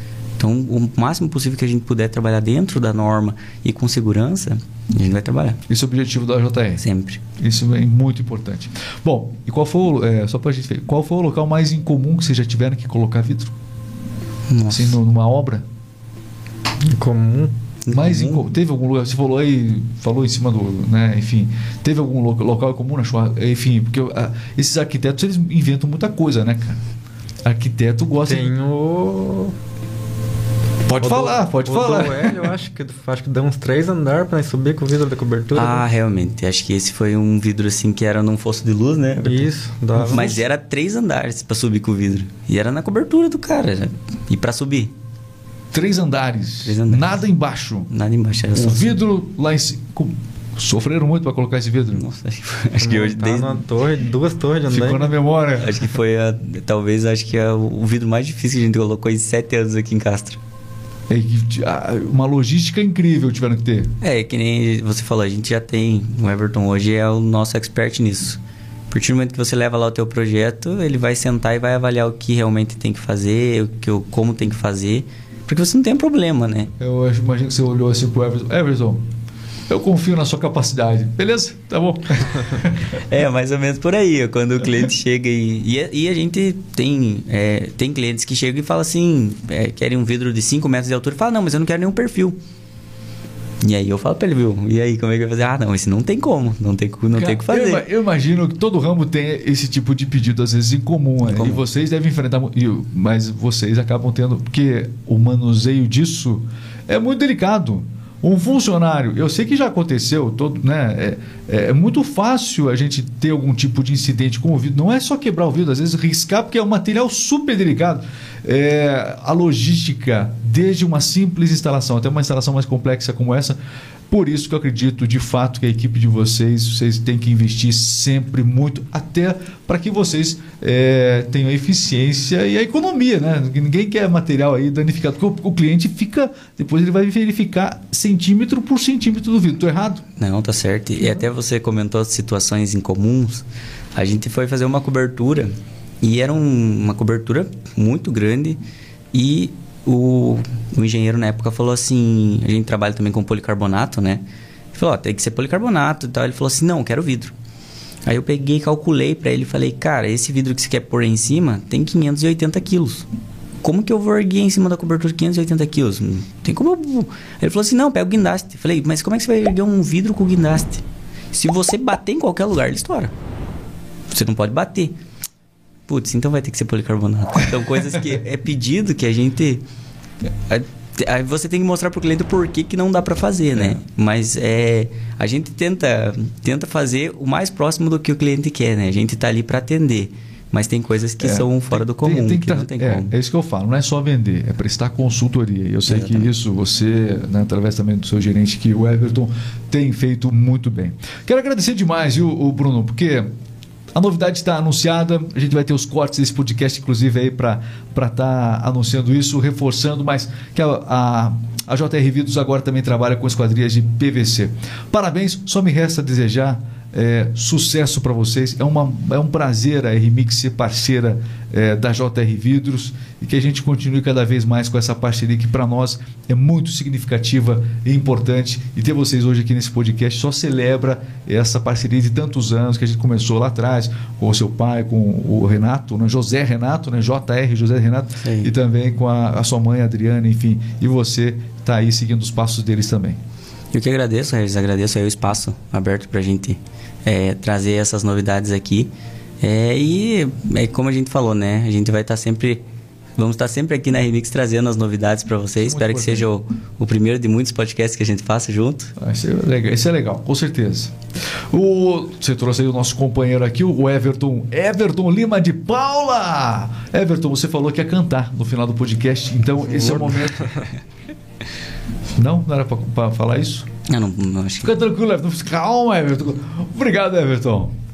Então, o máximo possível que a gente puder trabalhar dentro da norma e com segurança, a gente vai trabalhar. Esse é o objetivo da JR. Sempre. Isso é muito importante. Bom, e qual foi, o- é, só pra gente ver, qual foi o local mais incomum que vocês já tiveram que colocar vidro? Nossa. Assim, numa obra? Comum. Mais incomum. Teve algum lugar, você falou aí, falou em cima do, né, enfim, teve algum lo- local comum na churrasca, enfim, porque ah, esses arquitetos, eles inventam muita coisa, né, cara? Arquiteto gosta Tem de... o. Pode o falar, do- pode o falar. Do Hélio, eu acho que, acho que dá uns três andares pra subir com o vidro da cobertura. Ah, realmente. Acho que esse foi um vidro assim que era num fosso de luz, né? Isso, dava. Mas era três andares para subir com o vidro. E era na cobertura do cara. E para subir, Três andares, Três andares. nada embaixo. nada embaixo. Era só O vidro lá em cima. Sofreram muito para colocar esse vidro? Nossa, acho que, foi- acho que hoje tá desde, torre, duas torres de Ficou na memória. Acho que foi a, talvez acho que é o vidro mais difícil que a gente colocou em sete anos aqui em Castro. É uma logística incrível tiveram que ter. É, que nem você falou, a gente já tem, o Everton hoje é o nosso expert nisso. A partir do momento que você leva lá o teu projeto, ele vai sentar e vai avaliar o que realmente tem que fazer, o que, o- como tem que fazer, porque você não tem problema, né? Eu imagino que você olhou assim pro Everson. Everson, eu confio na sua capacidade. Beleza? Tá bom. É, mais ou menos por aí, quando o cliente chega e, e, a- e a gente tem, é, tem clientes que chegam e falam assim, é, querem um vidro de 5 metros de altura e falam, não, mas eu não quero nenhum perfil. E aí eu falo pra ele, viu? E aí, como é que vai fazer? Ah, não, esse não tem como, não tem, não tem o que Cara, eu fazer. Eu, imagino que todo ramo tem esse tipo de pedido, às vezes, em comum. né? E vocês devem enfrentar. Mas vocês acabam tendo. Porque o manuseio disso é muito delicado. Um funcionário, eu sei que já aconteceu, todo, né? É, é muito fácil a gente ter algum tipo de incidente com o vidro. Não é só quebrar o vidro, às vezes riscar, porque é um material super delicado. É, a logística, desde uma simples instalação até uma instalação mais complexa como essa, por isso que eu acredito de fato que a equipe de vocês, vocês têm que investir sempre muito, até para que vocês é, tenham a eficiência e a economia, né? Ninguém quer material aí danificado, porque o, o cliente fica, depois ele vai verificar centímetro por centímetro do vidro. Estou errado? Não, tá certo. E até você comentou situações incomuns. A gente foi fazer uma cobertura e era um- uma cobertura muito grande e o, o engenheiro na época falou assim, a gente trabalha também com policarbonato, né? Ele falou, ó, tem que ser policarbonato e tal. Ele falou assim, não, quero vidro. Aí eu peguei, calculei pra ele e falei, cara, esse vidro que você quer pôr em cima tem 580 quilos. Como que eu vou erguer em cima da cobertura 580 quilos? Não tem como eu... Ele falou assim, não, pega o guindaste. Falei, mas como é que você vai erguer um vidro com guindaste? Se você bater em qualquer lugar, ele estoura. Você não pode bater. Putz, então vai ter que ser policarbonato. Então, coisas que é pedido que a gente... é, Aí você tem que mostrar pro cliente por que, que não dá para fazer, né? Mas é, a gente tenta, tenta fazer o mais próximo do que o cliente quer, né? A gente tá ali para atender. Mas tem coisas que É, são fora do comum, Tem, tem que, tá- não tem é, como. é isso que eu falo, não é só vender, é prestar consultoria. E Eu sei que isso você, né, através também do seu gerente, que o Everton, tem feito muito bem. Quero agradecer demais, viu, o Bruno, porque a novidade está anunciada, a gente vai ter os cortes desse podcast, inclusive, aí para estar anunciando isso, reforçando, mas que a, a, a JR Vidros agora também trabalha com esquadrias de PVC. Parabéns, só me resta desejar é, sucesso para vocês. É, uma, é um prazer a RMix ser parceira é, da JR Vidros e que a gente continue cada vez mais com essa parceria que para nós é muito significativa e importante. E ter vocês hoje aqui nesse podcast só celebra essa parceria de tantos anos que a gente começou lá atrás com o seu pai, com o Renato, né? José Renato, né? JR José Renato, aí. e também com a, a sua mãe Adriana, enfim. E você está aí seguindo os passos deles também. Eu que agradeço, Regis, agradeço aí o espaço aberto pra gente é, trazer essas novidades aqui. É, e é como a gente falou, né? A gente vai estar sempre. Vamos estar sempre aqui na Remix trazendo as novidades para vocês. Muito Espero que importante. seja o, o primeiro de muitos podcasts que a gente faça junto. Ah, Isso é legal, isso é legal, com certeza. O, você trouxe aí o nosso companheiro aqui, o Everton. Everton Lima de Paula! Everton, você falou que ia cantar no final do podcast, então esse é o momento. Não? Não era para falar isso? Eu não, não acho que. Fica tranquilo, Everton. Calma, Everton. Obrigado, Everton.